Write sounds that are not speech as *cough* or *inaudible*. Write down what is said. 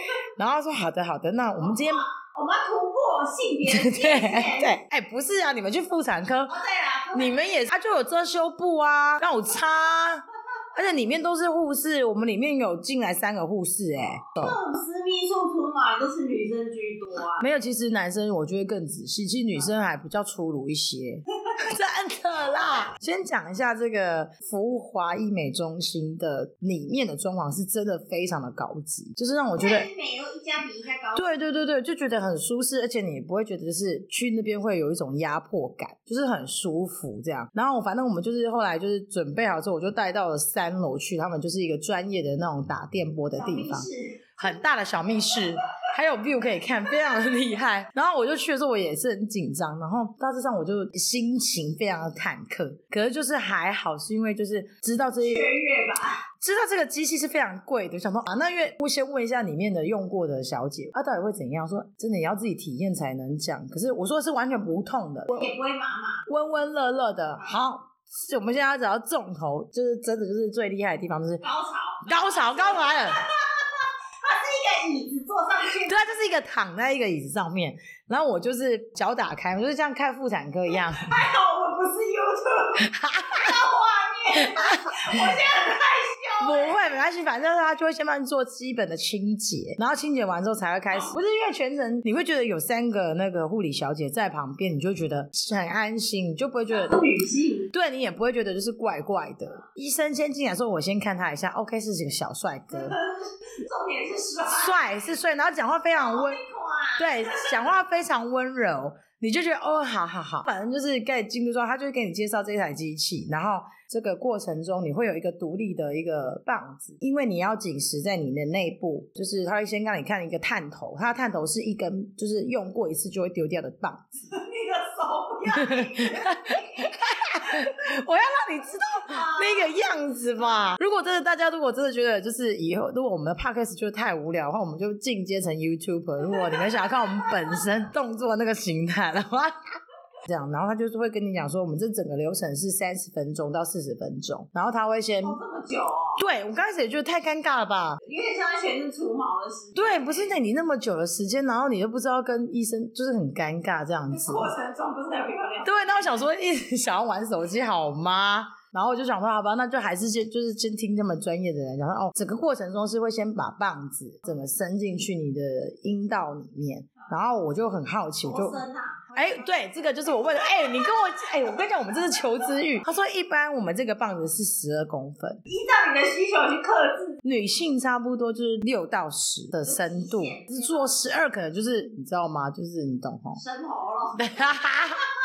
然后他说好的好的，那我们今天我们要突破性别的界 *laughs* 对限。 *laughs* 对，哎、不是啊，你们去妇产科，哦，对啦，不你们也啊就有遮羞布啊，让我擦啊、而且里面都是护士，我们里面有进来三个护士、哎，这种私密处除毛都是女生居多啊。没有，其实男生我觉得更仔细，其实女生还比较粗鲁一些， *laughs* 真的啦。 *laughs* 先讲一下这个福华医美中心的里面的装潢是真的非常的高级，就是让我觉得但。是美又一家比一家高。对对对对，就觉得很舒适，而且你也不会觉得就是去那边会有一种压迫感，就是很舒服这样。然后反正我们就是后来就是准备好之后，我就带到了三楼去，他们就是一个专业的那种打电波的小地密方。室，很大的小密室，还有 view 可以看，非常的厉害。然后我就去的时候，我也是很紧张，然后大致上我就心情非常的忐忑。可是就是还好，是因为就是知道这些，雀跃吧。知道这个机器是非常贵的，想说啊，那因为我先问一下里面的用过的小姐，啊到底会怎样？说真的，也要自己体验才能讲。可是我说的是完全不痛的，也不会麻麻。温温热热的。好，我们现在要找到重头，就是真的就是最厉害的地方，就是高潮，高潮高潮来了。那个椅子坐上去， *laughs* 对，他啊就是一个躺在一个椅子上面，然后我就是脚打开，我就像看妇产科一样，还好我不是 YouTube，看到画面，我现在很害羞。不会没关系，反正他就会先帮你做基本的清洁，然后清洁完之后才会开始。不是因为全程你会觉得有三个那个护理小姐在旁边，你就觉得很安心，你就不会觉得女性，对你也不会觉得就是怪怪的。医生先进来说，我先看他一下，OK 是几个小帅哥，重点是帅，帅是帅，然后讲话非常温那。个啊，对，讲话非常温柔，你就觉得哦，好好好，反正就是盖进入之后，他就会给你介绍这台机器，然后这个过程中你会有一个独立的一个棒子，因为你要紧实在你的内部，就是他会先让你看一个探头，它的探头是一根就是用过一次就会丢掉的棒， *laughs* 那个手不要我要让你知道啊那个样子吧。如果真的大家如果真的觉得就是以后如果我们的 podcast 就太无聊的话，我们就进阶成 YouTuber。如果你们想要看我们本身动作那个形态的话。 *laughs* 这样，然后他就是会跟你讲说，我们这整个流程是三十分钟到四十分钟，然后他会先，这么久哦，对我刚开始也觉得太尴尬了吧，有点像在全身除毛的时间。对，不是在你那么久的时间，然后你又不知道跟医生，就是很尴尬这样子。过程中不是很漂亮。 *laughs* 对，那我想说一直 *laughs* 想要玩手机好吗？然后我就想说，好吧，那就还是先就是先听他们专业的人讲说，哦，整个过程中是会先把棒子整个伸进去你的阴道里面，然后我就很好奇，我就多深啊？哎，对，这个就是我问的，哎，你跟我哎，我跟你讲，我们这是求知欲。他说一般我们这个棒子是十二公分，依照你的需求去克制。女性差不多就是六到十的深度，是做十二可能就是你知道吗？就是你懂吼。生喉咙，